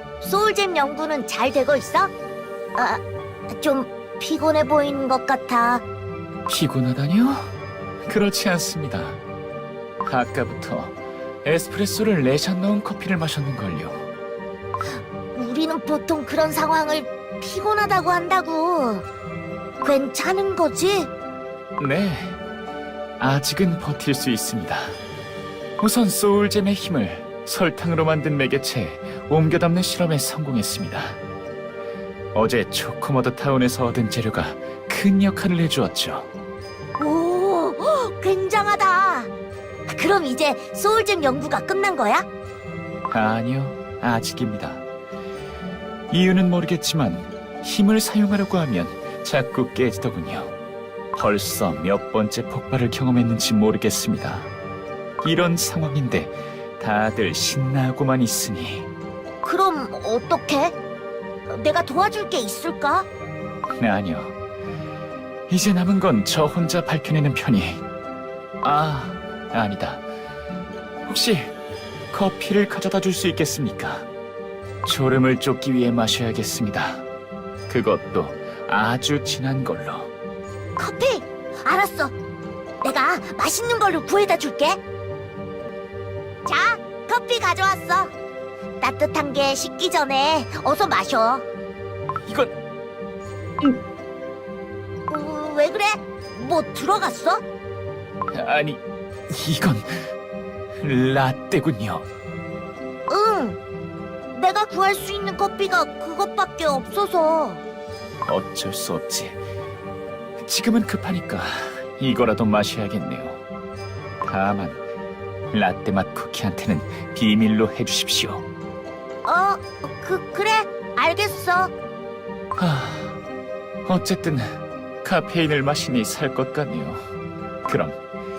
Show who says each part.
Speaker 1: 소울잼 연구는 잘 되고 있어? 아, 좀 피곤해 보이는 것 같아.
Speaker 2: 피곤하다니요? 그렇지 않습니다. 아까부터 에스프레소를 네샷 넣은 커피를 마셨는걸요.
Speaker 1: 우리는 보통 그런 상황을 피곤하다고 한다고. 괜찮은 거지?
Speaker 2: 네, 아직은 버틸 수 있습니다. 우선 소울잼의 힘을 설탕으로 만든 매개체에 옮겨 담는 실험에 성공했습니다. 어제 초코머드 타운에서 얻은 재료가 큰 역할을 해주었죠.
Speaker 1: 오, 굉장하다. 그럼 이제 소울잼 연구가 끝난 거야?
Speaker 2: 아니요, 아직입니다. 이유는 모르겠지만 힘을 사용하려고 하면 자꾸 깨지더군요. 벌써 몇 번째 폭발을 경험했는지 모르겠습니다. 이런 상황인데 다들 신나고만 있으니
Speaker 1: 그럼 어떡해? 내가 도와줄 게 있을까?
Speaker 2: 아니요. 이제 남은 건 저 혼자 밝혀내는 편이. 아, 아니다. 혹시 커피를 가져다 줄 수 있겠습니까? 졸음을 쫓기 위해 마셔야겠습니다. 그것도 아주 진한 걸로.
Speaker 1: 커피? 알았어. 내가 맛있는 걸로 구해다 줄게. 자, 커피 가져왔어. 따뜻한 게 식기 전에 어서 마셔.
Speaker 2: 이건
Speaker 1: 어, 왜 그래? 뭐 들어갔어?
Speaker 2: 아니, 이건 라떼군요.
Speaker 1: 응. 내가 구할 수 있는 커피가 그것밖에 없어서.
Speaker 2: 어쩔 수 없지. 지금은 급하니까 이거라도 마셔야겠네요. 다만 라떼 맛 쿠키한테는 비밀로 해주십시오.
Speaker 1: 어, 그 그래. 알겠어.
Speaker 2: 하, 어쨌든 카페인을 마시니 살 것 같네요. 그럼